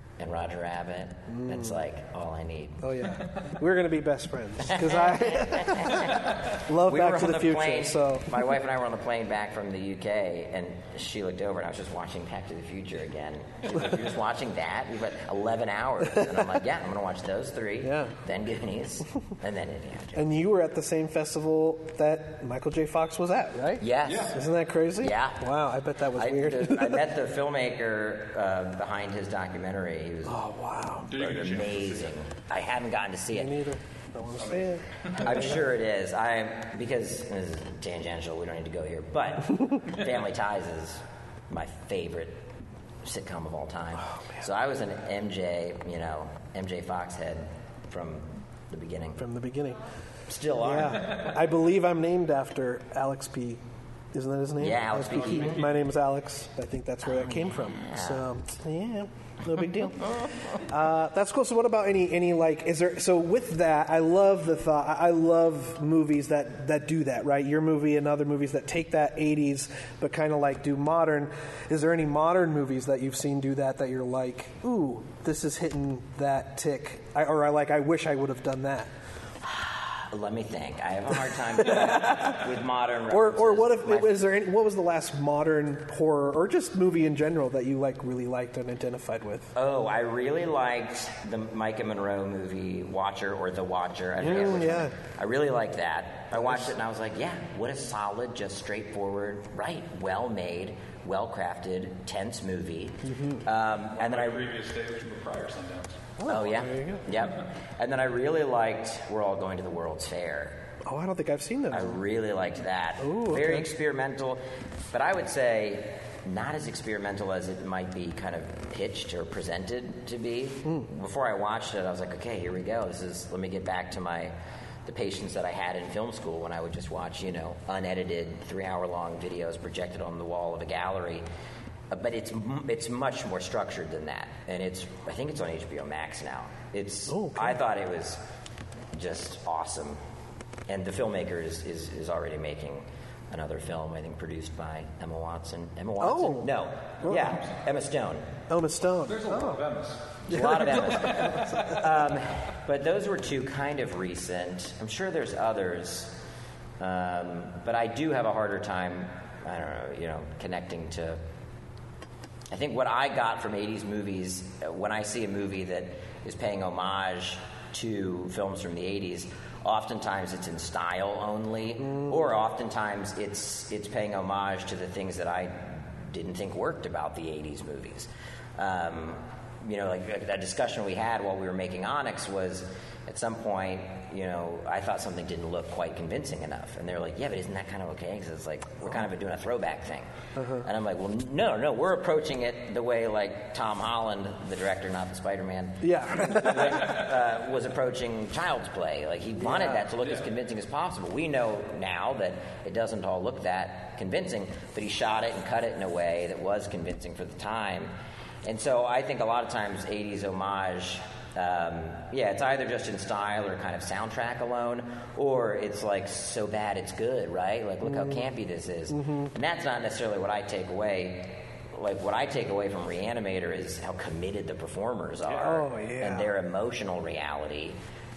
And Roger Rabbit, that's like all I need. Oh yeah, we're gonna be best friends because I love we Back to the, the Future. plane. So my wife and I were on the plane back from the UK, and she looked over, and I was just watching Back to the Future again. She was like, "You're just watching that? You've got 11 hours." And I'm like, "Yeah, I'm going to watch those three, Yeah. then Goonies, and then Indiana Jones." and you were at the same festival that Michael J. Fox was at, right? Yes. Isn't that crazy? Yeah. Wow, I bet that was I, weird. I met the filmmaker uh, behind his documentary. He was oh wow. Did you get a chance to see amazing. I haven't gotten to see Me it. neither. Don't want to say it. I'm sure it is. I because this is tangential. We don't need to go here, but Family Ties is my favorite sitcom of all time. Oh, so I was an MJ, you know, MJ Foxhead from the beginning. From the beginning. Still are. Yeah, I believe I'm named after Alex P. Isn't that his name? Yeah, Alex P. Keaton. My name is Alex. I think that's where that came from. So yeah, no big deal. Uh, that's cool. So what about any any like? Is there so with that? I love the thought. I I love movies that that do that. Right, your movie and other movies that take that '80s but kind of like do modern. Is there any modern movies that you've seen do that that you're like, ooh, this is hitting that tick, I, or I like, I wish I would have done that. Let me think. I have a hard time with modern. Or, or what if references. My- is there any, what was the last modern horror or just movie in general that you like really liked and identified with? Oh, I really liked the Maika Monroe movie Watcher or The Watcher. I forget Mm, yeah. one. I really liked that. I watched it and I was like, yeah, what a solid, just straightforward, right, well made, well crafted, tense movie. Mm-hmm. Um, and then I previous stage from the prior Sundance. oh yeah, there you go. yep. And then I really liked We're All Going to the World's Fair. Oh, I don't think I've seen that. I really liked that. Ooh, Very experimental, but I would say not as experimental as it might be kind of pitched or presented to be. Hmm. Before I watched it, I was like, okay, here we go. This is let me get back to my the patience that I had in film school when I would just watch, you know, unedited three-hour-long videos projected on the wall of a gallery. Uh, But it's it's much more structured than that, and it's I think it's on HBO Max now. It's Oh, okay. I thought it was just awesome. And the filmmaker is, is, is already making another film, I think produced by Emma Watson. Emma Watson? Oh. No. Oh. Yeah, Emma Stone. Emma Stone. There's a lot of Emmas. A lot of Emmas. um, but those were two kind of recent. I'm sure there's others. Um, but I do have a harder time, I don't know, you know, connecting to I think what I got from 80s movies, uh, when I see a movie that is paying homage to films from the 80s, oftentimes it's in style only, or oftentimes it's it's paying homage to the things that I didn't think worked about the '80s movies. Um, you know, like that discussion we had while we were making Onyx was at some point, you know, I thought something didn't look quite convincing enough. And they're like, yeah, but isn't that kind of okay? Because it's like, we're kind of doing a throwback thing. And I'm like, well, no, no, we're approaching it the way like Tom Holland, the director, not the Spider Man, Yeah. uh, was approaching Child's Play. Like he wanted that to look as convincing as possible. We know now that it doesn't all look that convincing, but he shot it and cut it in a way that was convincing for the time. And so I think a lot of times 80s homage, um, yeah, it's either just in style or kind of soundtrack alone, or it's like so bad it's good, right? Like look how campy this is. And that's not necessarily what I take away like what I take away from Reanimator is how committed the performers are Oh, yeah. and their emotional reality.